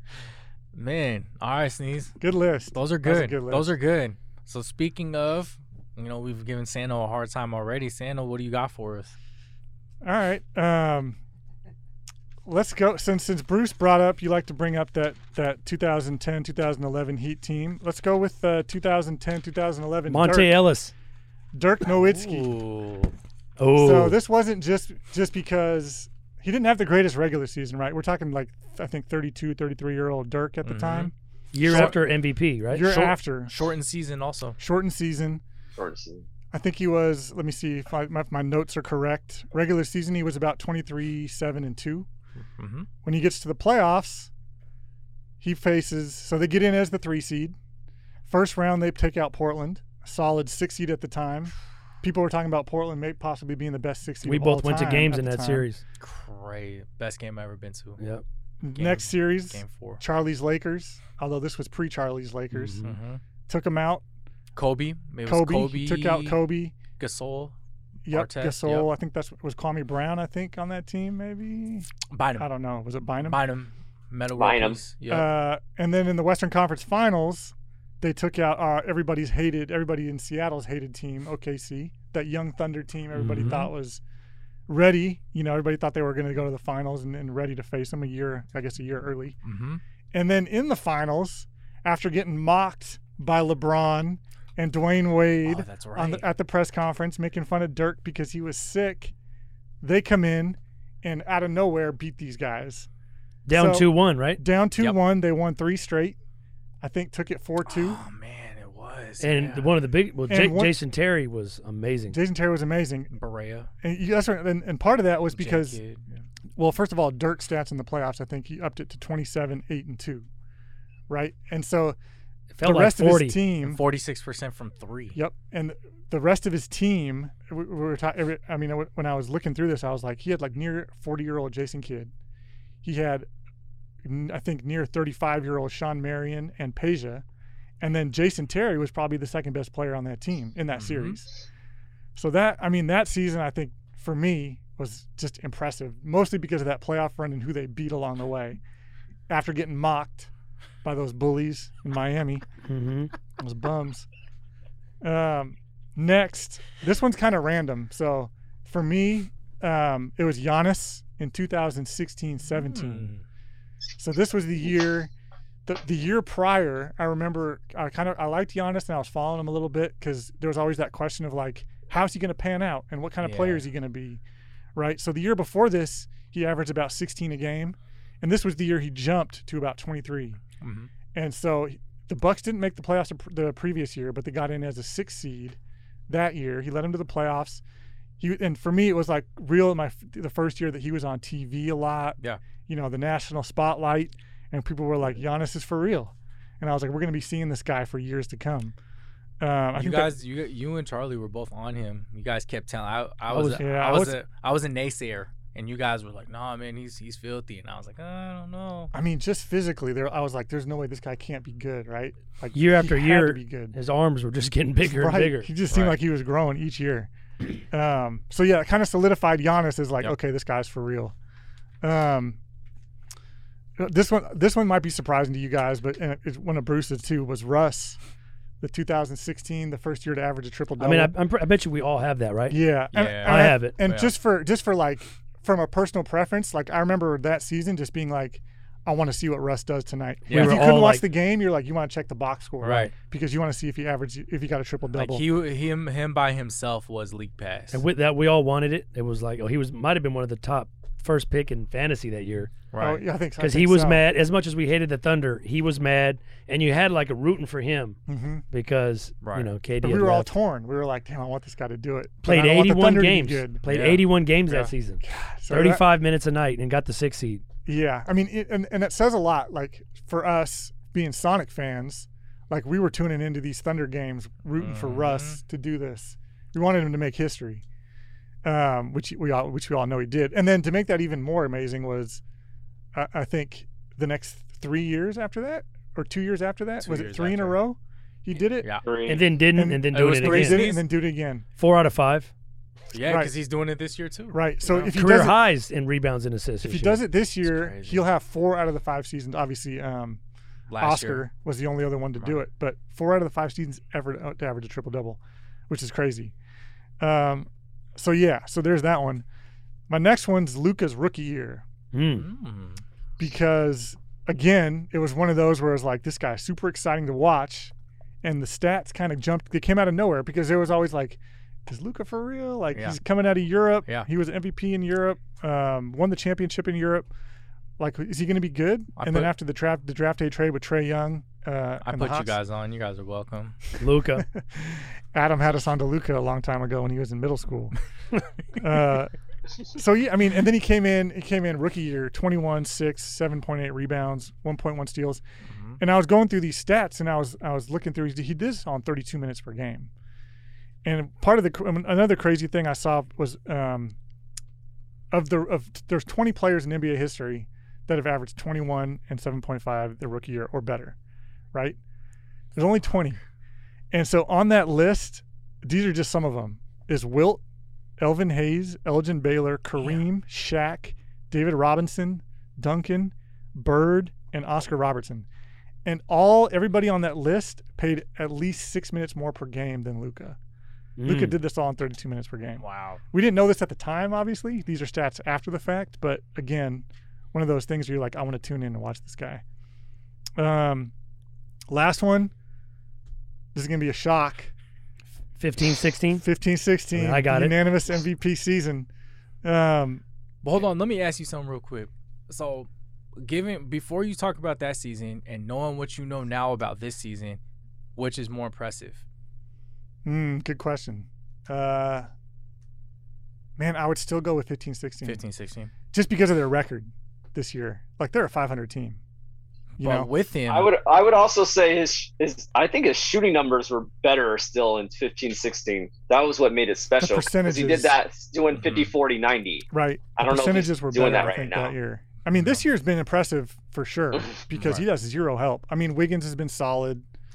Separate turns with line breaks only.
Man, all right, sneeze.
Good list.
Those are
That's a
good.
good
Those are good. So speaking of, you know, we've given Sano a hard time already. Sano, what do you got for us?
All right. Um, let's go. Since since Bruce brought up, you like to bring up that that 2010 2011 Heat team. Let's go with uh, 2010 2011
Monte
Dirk,
Ellis.
Dirk Nowitzki.
Ooh.
Oh.
So this wasn't just just because he didn't have the greatest regular season, right? We're talking like I think 32 33 year old Dirk at the
Mhm.
time.
year
Short-
after MVP, right?
Year
Short-
after
Shortened season also.
shortened season.
Short season.
I think he was. Let me see if, I, if my notes are correct. Regular season, he was about 23 seven and two.
hmm
when he gets to the playoffs, he faces so they get in as the three seed. First round they take out Portland, a solid six seed at the time. People were talking about Portland may possibly being the best six seed.
we
of all
both went to
time
games
at
in
the
that
time.
series.
Great. Best game I've ever been to.
Yep.
Next series,
Game 4
Charlie's Lakers. Although this was pre-Charlie's Lakers,
Mhm.
Mm-hmm.
took him out.
Kobe. It was
Kobe,
Kobe.
he took out Kobe.
Gasol.
Yep,
Artest,
Gasol. I think that's was Kwame Brown. I think on that team maybe. I
Bynum.
don't know. Was it Bynum?
Bynum. Metal
Bynum.
World Yeah.
Uh, and then in the Western Conference Finals, they took out uh, everybody's hated, everybody in Seattle's hated team, OKC, that young Thunder team everybody
Mm-hmm.
Mhm.
thought was ready. You know, everybody thought they were going to go to the finals and, and ready to face them a year, I guess a year early.
hmm
And then in the finals, after getting mocked by LeBron and Dwayne Wade
Oh, that's right.
on the, at the press conference, making fun of Dirk because he was sick, they come in and out of nowhere beat these guys
Down
So-
two one, right?
down 2
Yep.
1 they won three straight i think took it 4-2
Oh man, it was.
And
yeah.
one of the big. Well,
And
Ja-
one-
Jason Terry was amazing.
jason terry was amazing
Barea.
and, you- that's right, and, and part of that was
J.
because
Kidd, yeah.
well, first of all, Dirk stats in the playoffs, I think he upped it to 27, 8, and 2. Right? And so
It felt
the
like
rest
40.
of his team.
Forty six percent from three.
Yep. And the rest of his team, we, we were ta- every- I mean, when I was looking through this, I was like, he had like near 40 year old Jason Kidd. He had, n- I think, near 35 year old Sean Marion and Peja. And then Jason Terry was probably the second best player on that team in that
Mhm.
series. So that, I mean, that season, I think for me was just impressive, mostly because of that playoff run and who they beat along the way after getting mocked by those bullies in Miami.
Mm-hmm.
hmm
Those bums. Um, next, this one's kind of random. So for me, um, it was Giannis in 2016 17.
Hmm. Mm-hmm.
So this was the year, the, the year prior. I remember I kind of I liked Giannis and I was following him a little bit because there was always that question of like, how's he going to pan out and what kind of player
Yeah.
is he going to be, right? So the year before this, he averaged about 16 a game, and this was the year he jumped to about 23.
Mhm.
And so he- the Bucks didn't make the playoffs the pr- the previous year, but they got in as a sixth seed that year. He led them to the playoffs. He and for me, it was like real. My f- the first year that he was on TV a lot.
Yeah.
you know the national spotlight, and people were like, "Giannis is for real," and I was like, "We're gonna be seeing this guy for years to come." Um, I
You
think
guys, you you and Charlie were both on him. You guys kept telling. I, I was,
was-
a-
yeah,
I
I
was,
was-
a, I was a naysayer, and you guys were like, "Nah, man, he's he's filthy," and I was like, "Uh, "I don't know."
that, I mean, just physically, there I was like, "There's no way this guy can't be good," right? Like
Year
he
after
had
year,
to be good.
His arms were just getting bigger and
Right.
bigger.
He just seemed
Right.
like he was growing each year. Um, so yeah, it kind of solidified Giannis as like,
Yep.
okay, this guy's for real. Um, this one, this one might be surprising to you guys, but and it's one of Bruce's too was Russ, the 2016, the first year to average a triple
I
double.
mean, I, I'm, pr- I bet you we all have that, right?
yeah, and-
Yeah.
and
I have it.
and
Yeah.
just for just for like from a personal preference, like I remember that season just being like, I want to see what Russ does tonight.
Yeah.
If
We
you
were
couldn't
all
watch
like-
the game, you're like, you want to check the box score,
Right.
Because you want to see if he averaged, if he got a triple double.
Like he, him, him by himself was league pass.
And with that, we all wanted it. It was like, oh, he was might have been one of the top first pick in fantasy that year
Oh, yeah, I think so. I
because
think
he was
so.
mad. As much as we hated the Thunder, he was mad, and you had like a rooting for him
Mhm.
because
Right.
you know KD
But we
had
were all
left.
torn. We were like, "Damn, I want this guy to do it." But
played
I don't want the
81
Thunder to be
games.
good.
Played
Yeah.
81 games
Yeah.
that season.
So that-
35 minutes a night and got the six seed.
yeah, I mean, it, and and it says a lot. Like for us being Sonic fans, like we were tuning into these Thunder games, rooting for
Mm-hmm.
Russ to do this. We wanted him to make history, um, which we all which we all know he did. And then to make that even more amazing was, I, I think the next three years after that, or two years after that,
Two
was it
years
three in a
after.
row? He did it.
yeah,
Green.
And then didn't,
And-
and, then
It
doing
was
it
He
crazy.
again.
did it and then did it again.
Four out of five.
yeah,
Right.
because he's doing it this year too.
Right. So
Yeah.
if he
Career
does it,
highs in rebounds and assists.
if he
this
does
year.
it this year,
crazy.
he'll have four out of the five seasons. Obviously, um,
Last
Oscar
year.
was the only other one to do it, but four out of the five seasons ever uh, to average a triple double, which is crazy. Um, so yeah, so there's that one. My next one's Luca's rookie year
Mm.
Mm.
because again, it was one of those where it's like this guy's super exciting to watch, and the stats kind of jumped. They came out of nowhere because there was always like, is Luca for real? Like
Yeah.
he's coming out of Europe.
Yeah.
he was MVP in Europe. Um, won the championship in Europe. Like, is he going to be good?
I
and then
put-
after the draft, the draft day trade with Trey Young. Uh,
I
and the
put you
Hawks,
guys on. You guys are welcome.
Hmm. Luca.
Adam had us on to Luca a long time ago when he was in middle school. uh, so yeah, I mean, and then he came in. He came in rookie year, 21, 6, 7.8 rebounds, 1.1 steals.
Mhm.
And I was going through these stats, and I was I was looking through. He did this on 32 minutes per game. And part of the cr- another crazy thing I saw was um, of the of there's 20 players in NBA history that have averaged 21 and 7.5 their rookie year or better, right? There's only 20. And so on that list, these are just some of them: is Wilt, Elvin Hayes, Elgin Baylor, Kareem, Shaq, David Robinson, Duncan, Bird, and Oscar Robertson. And all everybody on that list paid at least six minutes more per game than Luca. Luca
Mm.
did this all in 32 minutes per game.
Wow.
We didn't know this at the time, obviously. These are stats after the fact, but again, one of those things where you're like, I want to tune in and watch this guy. Um, last one. This is gonna be a shock.
15, 16.
15, 16.
I got it.
unanimous MVP season. Um,
But hold on, let me ask you something real quick. So, given before you talk about that season and knowing what you know now about this season, which is more impressive?
mm, good question. Uh, man, I would still go with 15, 16.
15, 16?
just because of their record this year. Like they're a 500 team. You
but
know,
with him,
I would I would also say his his I think his shooting numbers were better still in 15 16. That was what made it special because he did
percentages-
that doing
Mm-hmm.
Mhm.
50 40 90.
right?
I don't
The
know if
percentages
he's
were better
doing that
I
right
think
now.
that year. I mean, this year's been impressive for sure because he has zero help. I mean, Wiggins has been solid.